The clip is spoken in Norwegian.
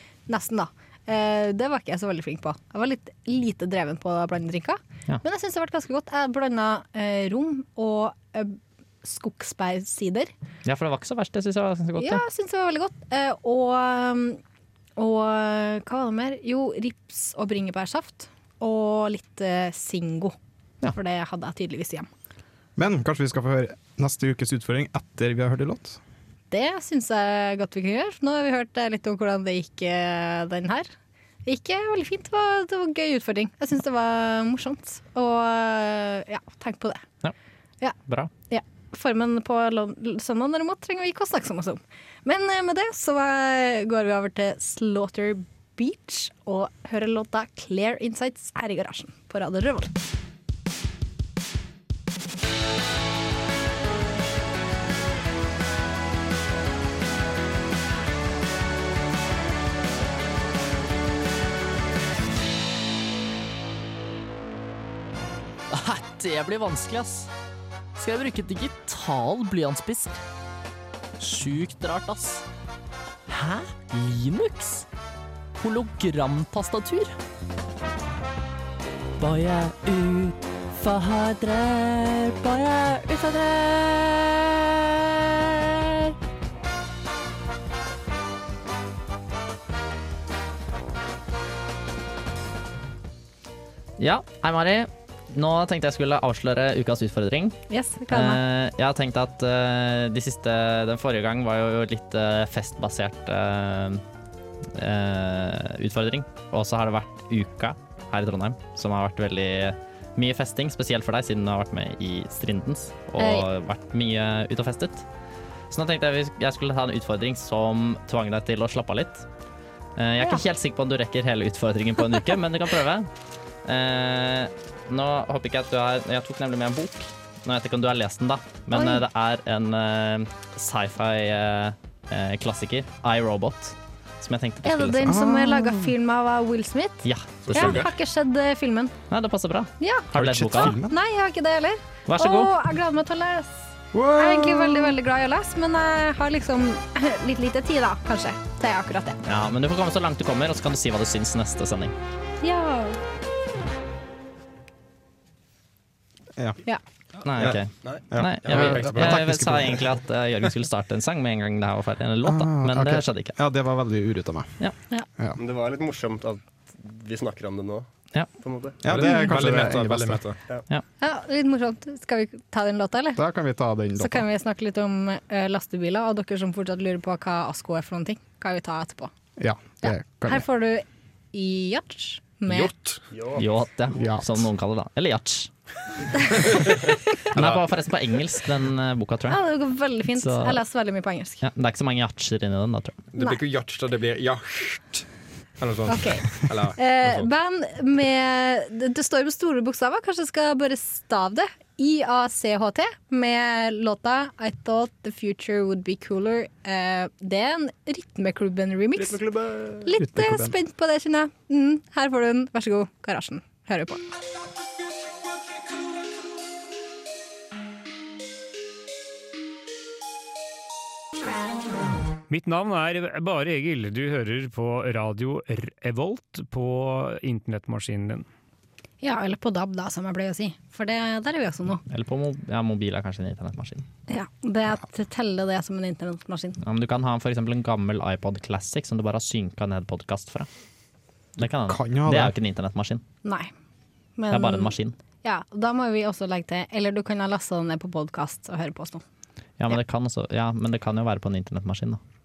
Nesten, da. Eh, det var ikke jeg så veldig flink på. Jeg var litt lite dreven på å blande drinker. Ja. Men jeg syns det ble ganske godt. Jeg blanda eh, rom og eh, skogsbærsider. Ja, for det var ikke så verst, det syns jeg var ganske godt. Ja, det. jeg syns det var veldig godt. Eh, og, og eh, hva var det mer? Jo, rips og bringebærsaft. Og litt eh, Singo. Ja. For det hadde jeg tydeligvis hjemme. Men kanskje vi skal få høre neste ukes utfordring etter vi har hørt en låt? Det syns jeg godt vi kan gjøre. Nå har vi hørt eh, litt om hvordan det gikk eh, den her. Det gikk eh, veldig fint. Det var, det var en gøy utfordring. Jeg syns det var morsomt. Og eh, ja, tenk på det. Bra. Ja. Formen på lon- søndag derimot trenger vi ikke å snakke så mye om. Men eh, med det så eh, går vi over til Slaughter Beach og hører låta 'Clear Insights' her i garasjen på Radio Revolt. Nei, det blir vanskelig, ass. Skal jeg bruke digital blyantspiss? Sjukt rart, ass. Hæ? Linux? Hologramtastatur? Bare utfordrer, bare utfordrer. Ja, hei Mari. Nå tenkte jeg skulle avsløre ukas utfordring. Yes, jeg klarer meg. Eh, jeg har tenkt at eh, de siste, den forrige gang var jo litt eh, festbasert eh, eh, utfordring. Og så har det vært uka her i Trondheim, som har vært veldig mye festing. Spesielt for deg, siden du har vært med i Strindens og Hei. vært mye ute og festet. Så nå tenkte jeg vi- jeg skulle ta en utfordring som tvang deg til å slappe av litt. Eh, jeg er ikke helt sikker på om du rekker hele utfordringen på en uke, men du kan prøve. Eh, nå håper ikke jeg at du har Jeg tok nemlig med en bok. Nå vet jeg ikke om du har lest den, da, men Oi. eh, det er en eh, sci-fi-klassiker, I, Robot, som jeg tenkte på Er det skulle lese. den som er laga film av eh, Will Smith? Ja, det Ja, stemmer. jeg har ikke sett eh, filmen. Nei, det passer bra. Ja. Har du lest sett boka? filmen? Nei, jeg har ikke det heller. Vær så god. Å, jeg gleder meg til å lese. Jeg er egentlig veldig veldig glad i å lese, men jeg har liksom litt lite tid, da, kanskje. Det er akkurat det. Ja, men du får komme så langt du kommer, og så kan du si hva du syns neste sending. Ja. Ja. ja. Nei, ok. Nei. Nei, jeg, Ja, jeg, tekniske jeg, problemer. sa egentlig at eh, Jørgen skulle starte en sang med en gang det her var ferdig, en låt, da. men Ah, ok. det skjedde ikke. Ja, det var veldig urutt av meg. Men det var litt morsomt at vi snakker om det nå, Ja. på en måte. Ja, det er kanskje veldig det meta, egentlig veldig beste. meta. Ja, litt morsomt. Skal vi ta den låta, eller? Da kan vi ta den Så låta. kan vi snakke litt om eh, lastebiler, og dere som fortsatt lurer på hva Asko er for noen ting, kan vi ta etterpå. Ja, det Ja. kan Her vi. får du Yacht med Gjort. Jo. Yacht, ja. Yacht. Som noen kaller det. Eller yacht. Den er bare forresten på engelsk, den eh, boka, tror Ja, jeg. det går veldig fint. Så- Jeg leser veldig mye på engelsk. Ja, det er ikke så mange yachtser inni den, da, tror jeg. Det blir ikke yacht, da, det blir yacht. Eller noe sånt. Ok. Eller, Eh, noe sånt. band med det, det står jo med store bokstaver, kanskje jeg skal bare stave det. IACHT med låta I Thought The Future Would Be Cooler. Eh, det er en Rytmeklubben-remix. Litt eh, Rytmeklubben. spent på det, kjenner jeg. Mm, her får du den. Vær så god, Garasjen. Hører på. Mitt navn er Bare Egil. Du hører på radio Revolt på internettmaskinen din. Ja, eller på DAB, da, som jeg pleier å si. For det, der er vi også nå. Eller på mo ja, mobil er kanskje en internettmaskin. Ja, det jeg teller det som en internettmaskin. Ja, men du kan ha f.eks. en gammel iPod Classic som du bare har synka ned podkast fra. Det kan kan hende. jo ha Det det. er jo ikke en internettmaskin, Nei. det er bare en Men- maskin. Ja, da må vi også legge til Eller du kan ha lasta den ned på podkast og høre på oss nå. Ja, men det kan, også, ja, men det kan jo være på en internettmaskin, da.